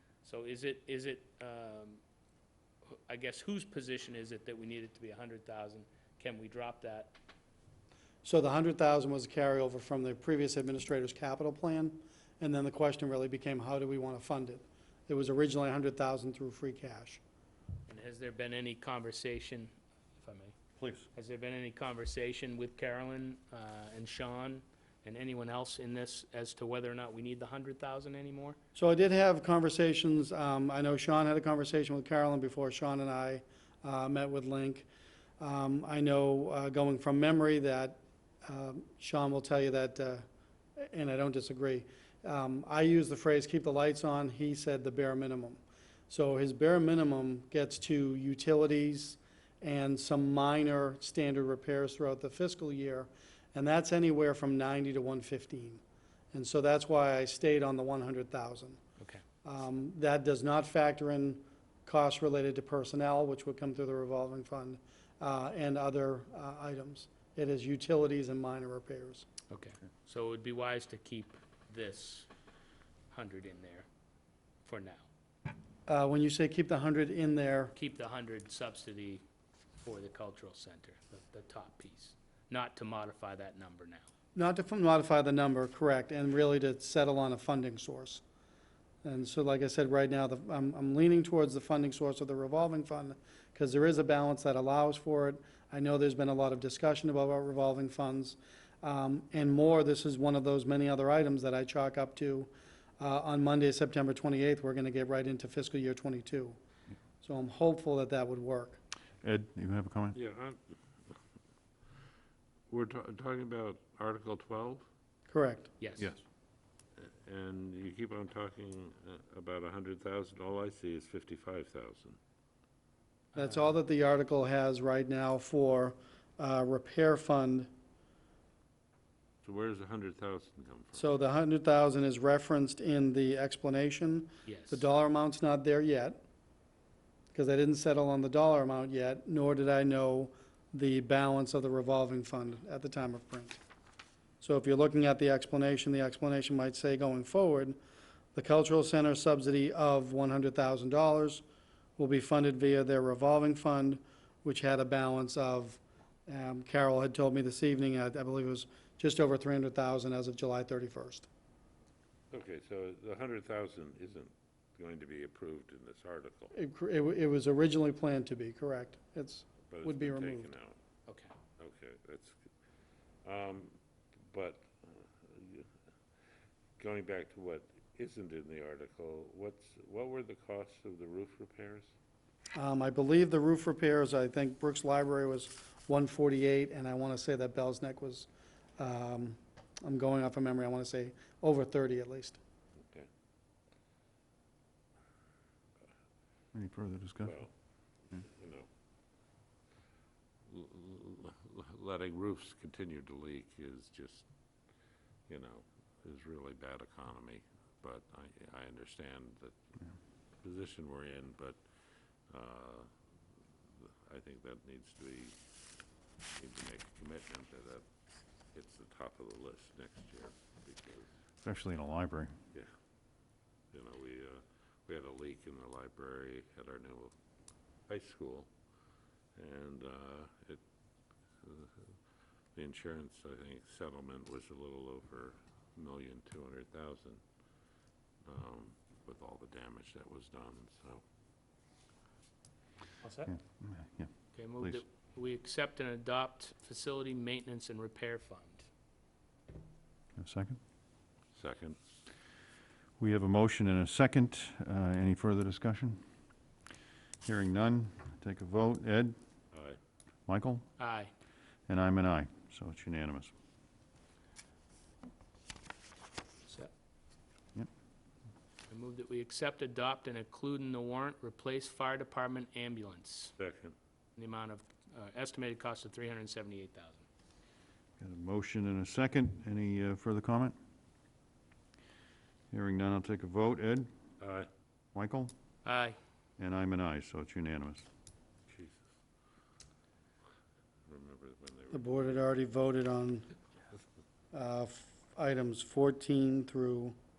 So is it, is it, um, wh- I guess whose position is it that we need it to be a hundred thousand? Can we drop that? So the hundred thousand was a carryover from the previous administrator's capital plan, and then the question really became, how do we want to fund it? It was originally a hundred thousand through free cash. And has there been any conversation, if I may, Please. has there been any conversation with Carolyn, uh, and Sean and anyone else in this as to whether or not we need the hundred thousand anymore? So I did have conversations, um, I know Sean had a conversation with Carolyn before Sean and I, uh, met with Link. Um, I know, uh, going from memory that, um, Sean will tell you that, uh, and I don't disagree. Um, I use the phrase, keep the lights on, he said the bare minimum. So his bare minimum gets to utilities and some minor standard repairs throughout the fiscal year, and that's anywhere from ninety to one fifteen. And so that's why I stayed on the one hundred thousand. Okay. Um, That does not factor in costs related to personnel, which would come through the revolving fund, uh, and other uh, items. It is utilities and minor repairs. Okay, so it would be wise to keep this hundred in there for now. Uh, When you say keep the hundred in there, Keep the hundred subsidy for the cultural center, the, the top piece, not to modify that number now. not to modify the number, correct, and really to settle on a funding source. And so, like I said, right now, the- I'm I'm leaning towards the funding source of the revolving fund, because there is a balance that allows for it. I know there's been a lot of discussion about our revolving funds. um, And more, this is one of those many other items that I chalk up to. uh, On Monday, September 28th, we're going to get right into fiscal year '22. So I'm hopeful that that would work. Ed, you have a comment? Yeah, I'm, we're ta- talking about Article 12, Correct. Yes. and you keep on talking uh, about 100,000. All I see is 55,000. That's all that the article has right now for uh, repair fund. So where does 100,000 come from? So the hundred thousand is referenced in the explanation. Yes. The dollar amount's not there yet, because I didn't settle on the dollar amount yet, nor did I know the balance of the revolving fund at the time of print. So if you're looking at the explanation, the explanation might say going forward, the cultural center subsidy of one hundred thousand dollars will be funded via their revolving fund, which had a balance of, um, Carol had told me this evening, I, I believe it was just over three hundred thousand as of July thirty-first. Okay, so the 100,000 isn't going to be approved in this article, It, cr- it, wa- it was originally planned to be, correct? It's, but it's Would be been taken removed. out. Okay. Okay, that's, good. um, but uh, you- going back to what isn't in the article, what's, what were the costs of the roof repairs? um, I believe the roof repairs, I think Brooks Library was one forty-eight, and I wanna say that Bell's Neck was, um, I'm going off of memory, I wanna say over thirty at least. Any further discussion? Well, you know, l- l- l- letting roofs continue to leak is just, you know, is really bad economy. But I, I understand the position we're in, but uh, I think that needs to be, need to make a commitment that that it's the top of the list next year because, Especially in a library. yeah, you know, we, uh, we had a leak in the library at our new high school, and uh, it, uh, the insurance, I think, settlement was a little over a million, two hundred thousand, um, with all the damage that was done, so. All set? Yeah, Mm, yeah. Okay, move Please. that we accept and adopt facility maintenance and repair fund. Have A second? Second. We have a motion and a second. Uh, Any further discussion? Hearing none, take a vote. Ed, Aye. Michael, Aye. and I'm an aye, so it's unanimous. Set. Yep. I move that we accept, adopt, and include in the warrant, replace fire department ambulance, Second. in the amount of, uh, estimated cost of three hundred and seventy-eight thousand. Got a motion and a second. Any uh, further comment? Hearing none, I'll take a vote. Ed, Aye. Michael, Aye. and I'm an aye, so it's unanimous. Jesus. Remember when they The were, board had already voted on, uh, f- items fourteen through,